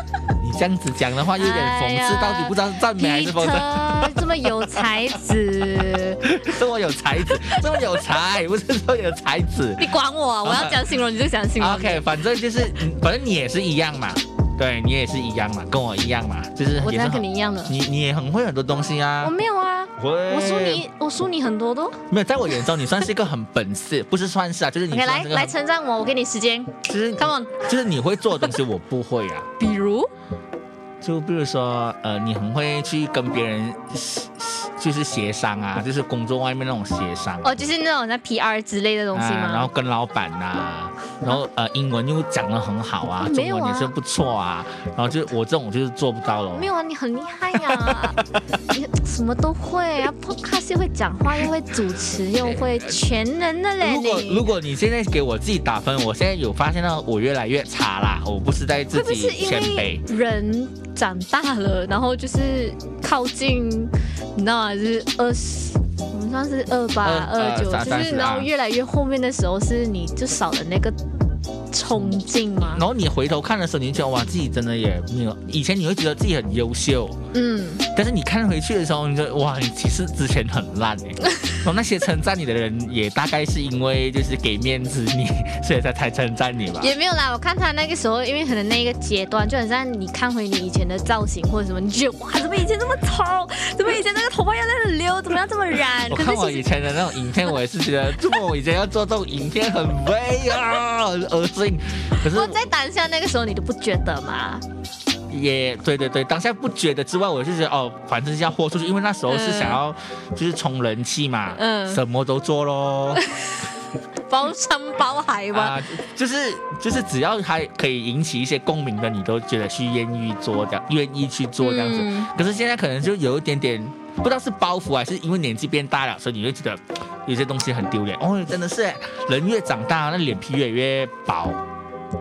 你这样子讲的话有点讽哎刺，呀到底不知道是赞美还是讽哎刺。 Peter 这么有才子， 这么有才子，这么有才，不是说有才 子。你管我啊？我要讲形容你就讲形容。啊 OK，反正就是，嗯反正你也是一样嘛，对你也是一样嘛，跟我一样嘛，就是我也是才跟很你一样的。你你也很会很多东西啊我。没有啊，会，我我输你，我输你很多都。没有，在我眼中你算是一个很本事，不是算是啊，就是你 OK，来算是一个嗯来很称赞我，我给你时间。就是你 Come on，就是你会做的东西我不会啊，比如就比如说呃，你很会去跟别人就是协商啊，就是工作外面那种协商。哦，就是那种像 PR 之类的东西啊然后吗？跟老板呐、然后呃，英文又讲得很好啊，中没有啊文也是不错啊，然后就我这种就是做不到咯。没有啊，你很厉害呀、 你什么都会啊，Podcast 又会讲话，又会主持，又会全能的嘞哎如果你。如果你现在给我自己打分，我现在有发现到我越来越差啦，我不是在自会不会己是因谦为卑。人长大了，然后就是靠近，你知道吗？就是二十，我们算是二八、二二九，三就是30然后啊越来越后面的时候，是你就少了那个冲劲嘛然。后你回头看的时候，你就觉得哇，自己真的也没有。以前你会觉得自己很优秀，嗯，但是你看回去的时候，你就哇，你其实之前很烂 哎、然后那些称赞你的人，也大概是因为就是给面子你，所以才才称赞你吧。也没有啦。我看他那个时候，因为可能那一个阶段，就很像你看回你以前的造型或者什么，你觉得哇，怎么以前这么丑？ 怎么以前那个头发要那里留？怎么要这么染？我可看是我其以实前的那种影片，我也是觉得，这么我以前要做这种影片很悲啊，很恶心。可是我在当下那个时候，你都不觉得 吗？也对对对，当下不觉得之外，我就觉得哦，反正是要豁出去，因为那时候是想要就是冲人气嘛，嗯什么都做咯，包山包海吧。啊，就是就是只要还可以引起一些共鸣的，你都觉得去愿意做这样，愿意去做这样子。嗯可是现在可能就有一点点，不知道是包袱还是因为年纪变大了，所以你会觉得有些东西很丢脸。哦，真的是耶，人越长大，那脸皮越来越薄，